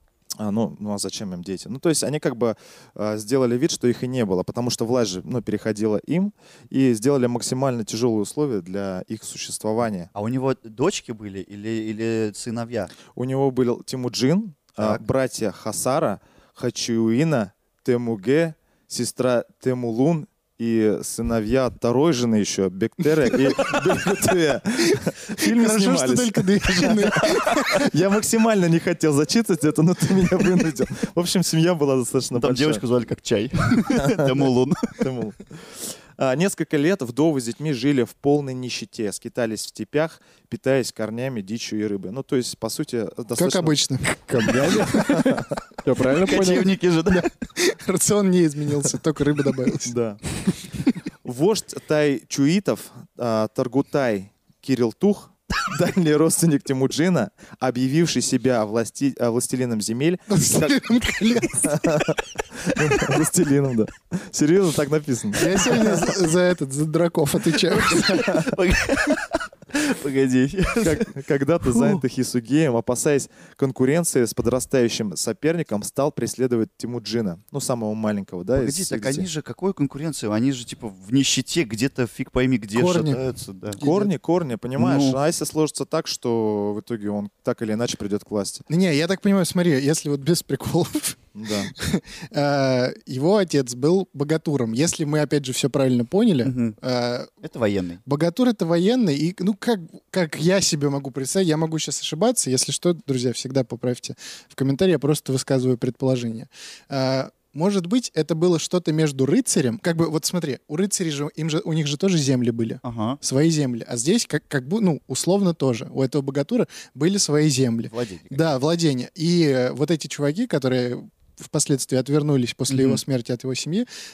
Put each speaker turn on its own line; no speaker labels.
А, ну, ну а зачем им дети? Ну, то есть они как бы э, сделали вид, что их и не было, потому что власть же ну, переходила им и сделали максимально тяжелые условия для их существования.
А у него дочки были или, или сыновья?
У него был Тимуджин, а,
Так.
братья Хасара, Хачиуина, Темуге, сестра Темулун и сыновья от второй жены еще, Бектера и Бекутуя. Фильмы
Хорошо, что
снимались.
только две жены.
Я максимально не хотел зачитывать это, но ты меня вынудил. В общем, семья была достаточно
Ну, Там
большая.
девочку звали как чай. Тамулун.
Думал. А, Несколько лет вдовы с детьми жили в полной нищете, скитались в степях, питаясь корнями, дичью и рыбой. Ну, то есть, по сути,
Как
достаточно...
обычно.
Я правильно понял?
Кочевники же, да?
Рацион не изменился, только рыба добавилась.
Да. Вождь тай-чуитов, а, Таргутай Кирилл Тух, дальний родственник Тимуджина, объявивший себя власти- а, властелином земель... как-
Властелин колец.
Властелином, да. Серьезно, так написано.
Я сегодня за за этот, за драков отвечаю.
Погоди.
Как- Когда-то занятых Исугеем, опасаясь конкуренции с подрастающим соперником, стал преследовать Тимуджина, ну, самого маленького, да,
Погоди,
из
так
детей.
они же, какую конкуренцию? Они же типа в нищете где-то фиг пойми где
Корни.
шатаются. да.
Корни, корни, понимаешь?
Ну.
А если сложится так, что в итоге он так или иначе придет к власти.
Не, я так понимаю, смотри, если вот без приколов,
Да.
э, его отец был богатуром. Если мы, опять же, все правильно поняли,
Мгм.
э,
Это военный.
богатур — это военный, и, ну, как, как я себе могу представить, я могу сейчас ошибаться, если что, друзья, всегда поправьте в комментарии, я просто высказываю предположение. Э, может быть, это было что-то между рыцарем, как бы, вот смотри, у рыцарей же, им же, у них же тоже земли были.
Ага.
свои земли. А здесь как, как бы, ну, условно тоже. У этого богатура были свои земли.
Владельник.
Да, владения. И э, вот эти чуваки, которые впоследствии отвернулись после
Мгм.
его смерти от его семьи,